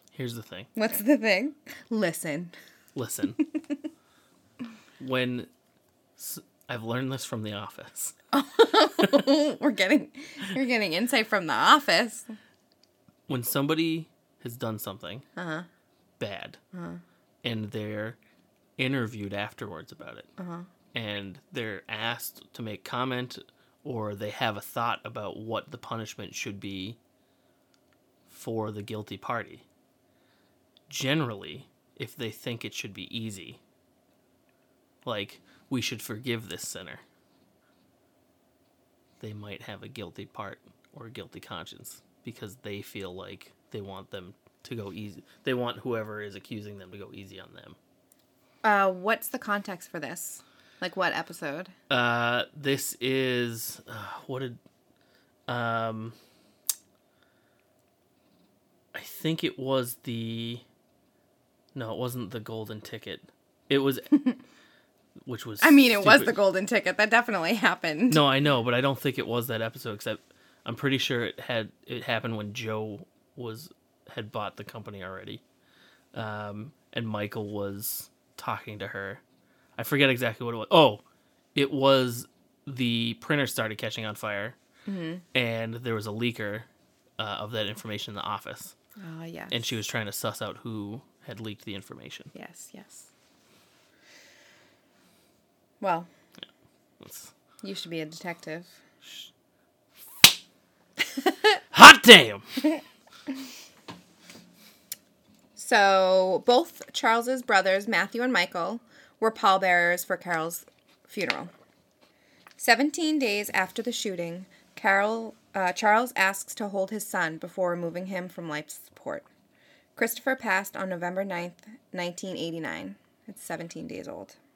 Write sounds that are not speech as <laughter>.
Here's the thing. <laughs> What's the thing? Listen. Listen. when s- I've learned this from The Office, <laughs> We're getting you're getting insight from the office. when somebody has done something bad, and they're interviewed afterwards about it, and they're asked to make comment or they have a thought about what the punishment should be for the guilty party. Generally, if they think it should be easy, like we should forgive this sinner, they might have a guilty part or a guilty conscience because they feel like they want them to go easy. They want whoever is accusing them to go easy on them. Uh what's the context for this? Like what episode? Uh, this is uh, what did um I think it was the no, it wasn't the golden ticket. <laughs> It was which was I mean, it was stupid. the golden ticket. That definitely happened. No, I know, but I don't think it was that episode except I'm pretty sure it had it happened when Joe was had bought the company already. Um and Michael was talking to her. I forget exactly what it was. Oh, it was the printer started catching on fire and there was a leaker uh, of that information in the office Oh, yes. and she was trying to suss out who had leaked the information. Yes, yes. Well, It's- you should be a detective. hot damn. So, both Charles's brothers, Matthew and Michael, were pallbearers for Carol's funeral. 17 days after the shooting, Carol, uh, Charles asks to hold his son before removing him from life support. Christopher passed on November 9th, 1989. It's 17 days old.